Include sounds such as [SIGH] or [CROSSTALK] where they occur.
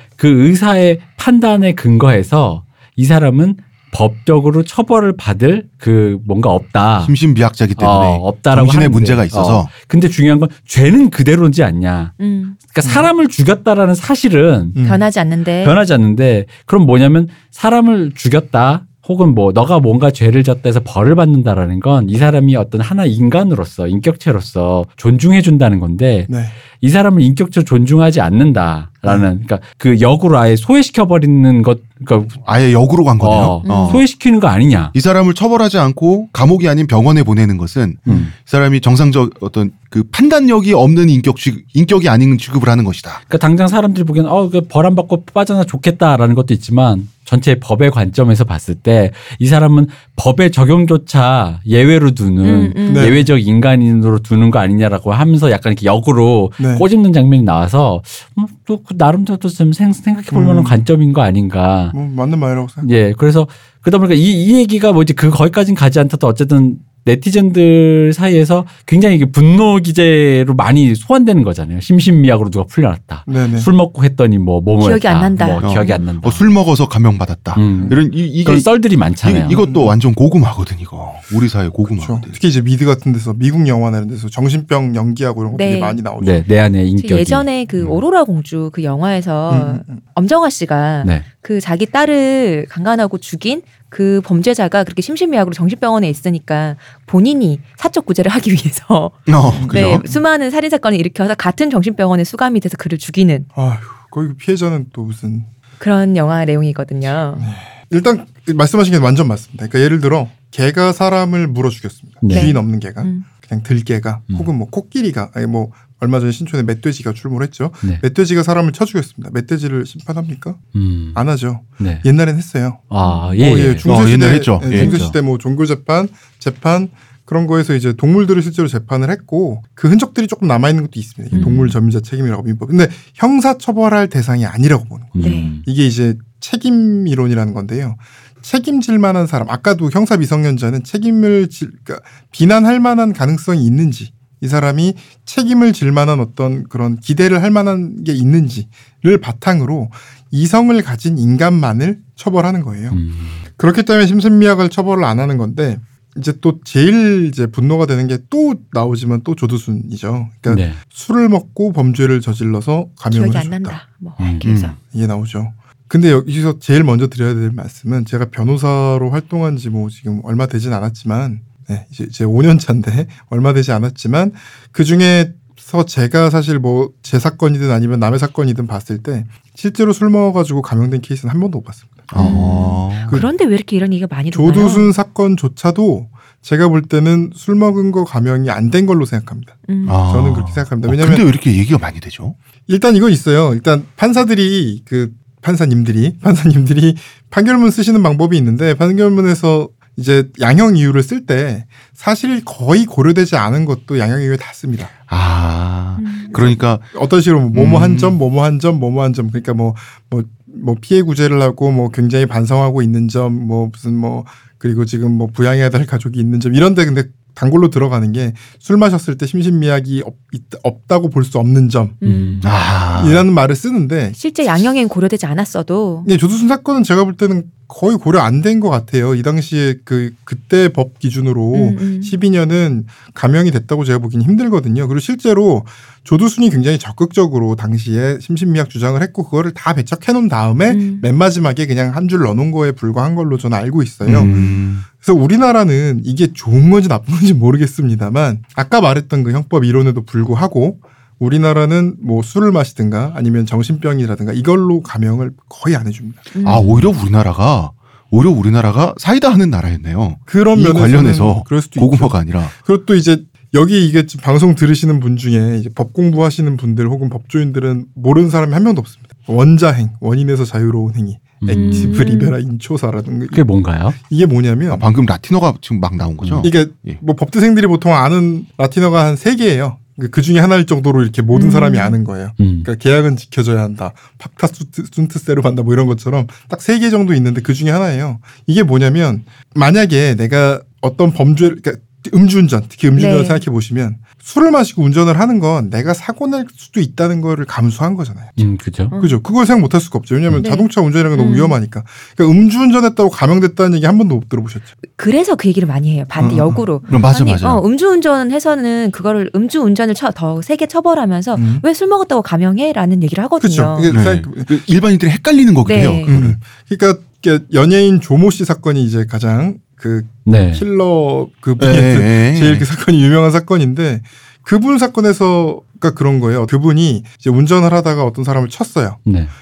그 의사의 판단에 근거해서 이 사람은 법적으로 처벌을 받을 그 뭔가 없다. 심신미약자기 때문에 어, 없다라고 정신에 하는데. 문제가 있어서 어. 근데 중요한 건 죄는 그대로인지 않냐. 음. 그러니까 사람을 죽였다라는 사실은 음. 변하지 않는데. 변하지 않는데 그럼 뭐냐면 사람을 죽였다 혹은 뭐 너가 뭔가 죄를 졌다 해서 벌을 받는다라는 건 이 사람이 어떤 하나 인간으로서 인격체로서 존중해 준다는 건데 네. 이 사람을 인격적으로 존중하지 않는다. 라는 그러니까 그 역으로 아예 소외시켜 버리는 것 그러니까 아예 역으로 간 거네요. 어, 어. 소외시키는 거 아니냐. 이 사람을 처벌하지 않고 감옥이 아닌 병원에 보내는 것은 음. 이 사람이 정상적 어떤 그 판단력이 없는 인격 취 인격이 아닌 취급을 하는 것이다. 그러니까 당장 사람들이 보기엔 어, 그벌안 받고 빠져나 좋겠다라는 것도 있지만 전체 법의 관점에서 봤을 때 이 사람은 법의 적용조차 예외로 두는 음, 음. 네. 예외적 인간인으로 두는 거 아니냐라고 하면서 약간 이렇게 역으로 네. 꼬집는 장면이 나와서 음, 또 그 나름대로 좀 생- 생각해 볼 만한 음. 관점인 거 아닌가. 뭐 맞는 말이라고 생각. 예, 그래서 그러다 보니까 이, 이 얘기가 뭐지 그 거기까지는 가지 않더라도 어쨌든 네티즌들 사이에서 굉장히 이게 분노 기제로 많이 소환되는 거잖아요. 심신미약으로 누가 풀려났다. 네네. 술 먹고 했더니 뭐 뭐뭐 기억이 안 난다. 뭐 어. 기억이 안 난다. 어, 술 먹어서 감명 받았다. 음. 이런 이, 이게 그런 썰들이 많잖아요. 이, 이것도 완전 고구마거든 이거. 우리 사회 그렇죠. 고구마거든. 특히 이제 미드 같은 데서 미국 영화나 이런 데서 정신병 연기하고 이런 거 네. 되게 많이 나오죠. 네, 내 안에 인격이. 예전에 그 음. 오로라 공주 그 영화에서 음, 음, 엄정화 씨가 네. 그 자기 딸을 강간하고 죽인 그 범죄자가 그렇게 심신미약으로 정신병원에 있으니까 본인이 사적 구제를 하기 위해서 어? [LAUGHS] 네, 수많은 살인 사건을 일으켜서 같은 정신병원에 수감이 돼서 그를 죽이는 아휴, 거기 피해자는 또 무슨 그런 영화 내용이거든요. 일단 말씀하신 게 완전 맞습니다. 그러니까 예를 들어 개가 사람을 물어 죽였습니다. 네. 주인 없는 개가 음. 그냥 들개가 음. 혹은 뭐 코끼리가 아니 뭐 얼마 전에 신촌에 멧돼지가 출몰했죠. 네. 멧돼지가 사람을 쳐 죽였습니다. 멧돼지를 심판합니까? 음. 안 하죠. 네. 옛날엔 했어요. 아, 예. 어, 예. 예, 중세 어, 시대 옛날에 했죠. 예, 예, 중세 했죠. 시대 뭐 종교 재판, 재판 그런 거에서 이제 동물들을 실제로 재판을 했고 그 흔적들이 조금 남아 있는 것도 있습니다. 음. 동물 점유자 책임이라고 민법. 근데 형사 처벌할 대상이 아니라고 보는 거예요. 네. 음. 이게 이제 책임 이론이라는 건데요. 책임질 만한 사람, 아까도 형사 미성년자는 책임을 질, 그러니까 비난할 만한 가능성이 있는지, 이 사람이 책임을 질 만한 어떤 그런 기대를 할 만한 게 있는지를 바탕으로 이성을 가진 인간만을 처벌하는 거예요. 음. 그렇기 때문에 심신미약을 처벌을 안 하는 건데, 이제 또 제일 이제 분노가 되는 게 또 나오지만 또 조두순이죠. 그러니까 네. 술을 먹고 범죄를 저질러서 감염을 기억이 안 해줬다. 난다. 뭐 음. 그래서 이게 나오죠. 근데 여기서 제일 먼저 드려야 될 말씀은 제가 변호사로 활동한 지 뭐 지금 얼마 되진 않았지만 네, 이제, 이제 5년 차인데 [LAUGHS] 얼마 되지 않았지만 그 중에서 제가 사실 뭐 제 사건이든 아니면 남의 사건이든 봤을 때 실제로 술 먹어가지고 감염된 케이스는 한 번도 못 봤습니다. 어. 그 그런데 왜 이렇게 이런 얘기가 많이 나와요? 조두순 사건조차도 제가 볼 때는 술 먹은 거 감염이 안 된 걸로 생각합니다. 음. 아. 저는 그렇게 생각합니다. 어, 왜냐면 근데 왜 이렇게 얘기가 많이 되죠? 일단 이건 있어요. 일단 판사들이 그 판사님들이 판사님들이 판결문 쓰시는 방법이 있는데 판결문에서 이제 양형 이유를 쓸 때 사실 거의 고려되지 않은 것도 양형 이유에 다 씁니다. 아. 음. 그러니까 어떤 식으로 뭐 뭐뭐 음. 한 점, 뭐뭐 한 점, 뭐뭐 한 점. 그러니까 뭐뭐 뭐 피해 구제를 하고 뭐 굉장히 반성하고 있는 점, 뭐 무슨 뭐 그리고 지금 뭐 부양해야 될 가족이 있는 점 이런데 근데 단골로 들어가는 게 술 마셨을 때 심신미약이 없, 있- 없다고 볼 수 없는 점이라는 음. 아. 말을 쓰는데 실제 양형엔 고려되지 않았어도 예, 조두순 사건은 제가 볼 때는 거의 고려 안 된 것 같아요. 이 당시에 그 그때 법 기준으로 음, 음. 12년은 감형이 됐다고 제가 보기는 힘들거든요. 그리고 실제로 조두순이 굉장히 적극적으로 당시에 심신미약 주장을 했고 그거를 다 배척해 놓은 다음에 음. 맨 마지막에 그냥 한 줄 넣어놓은 거에 불과한 걸로 저는 알고 있어요. 음. 그래서 우리나라는 이게 좋은 건지 나쁜 건지 모르겠습니다만 아까 말했던 그 형법 이론에도 불구하고 우리나라는 뭐 술을 마시든가 아니면 정신병이라든가 이걸로 감형을 거의 안 해줍니다. 음. 아 오히려 우리나라가 오히려 우리나라가 사이다 하는 나라였네요. 그런 이 면에서는 관련해서 수도 있죠. 고구마가 아니라. 그리고 또 이제 여기 이게 지금 방송 들으시는 분 중에 이제 법 공부하시는 분들 혹은 법조인들은 모르는 사람이 한 명도 없습니다. 원자행, 원인에서 자유로운 행위, 음. 액티브 음. 리베라 인초사라든가 그게 뭔가요? 이게 뭐냐면 아, 방금 라틴어가 지금 막 나온 거죠. 이게 예. 뭐 법대생들이 보통 아는 라틴어가 한 세 개예요. 그 중에 하나일 정도로 이렇게 모든 음. 사람이 아는 거예요. 음. 그러니까 계약은 지켜져야 한다. 팍타 순트, 순트 세로 한다. 뭐 이런 것처럼 딱 세 개 정도 있는데 그 중에 하나예요. 이게 뭐냐면 만약에 내가 어떤 범죄를 그러니까 음주운전 특히 음주운전을 네. 생각해 보시면 술을 마시고 운전을 하는 건 내가 사고 낼 수도 있다는 거를 감수한 거잖아요. 음, 그죠. 음. 그죠? 그걸 생각 못할 수가 없죠. 왜냐하면 네. 자동차 운전이라는 건 너무 음. 위험하니까. 그러니까 음주운전했다고 감형됐다는 얘기 한 번도 못 들어보셨죠. 그래서 그 얘기를 많이 해요. 반대 음, 음, 역으로. 그럼 맞아 아니, 맞아. 어, 음주운전 해서는 그거를 음주운전을 쳐, 더 세게 처벌하면서 음. 왜술 먹었다고 감형해? 라는 얘기를 하거든요. 그렇죠. 이게 네. 그 일반인들이 헷갈리는 거긴 네. 해요. 음. 그러니까 연예인 조모 씨 사건이 이제 가장 그 네. 킬러 그 예, 중에 예, 예. 제일 그 사건이 유명한 사건인데 그분 사건에서가 그런 거예요. 그분이 이제 운전을 하다가 어떤 사람을 쳤어요. 네.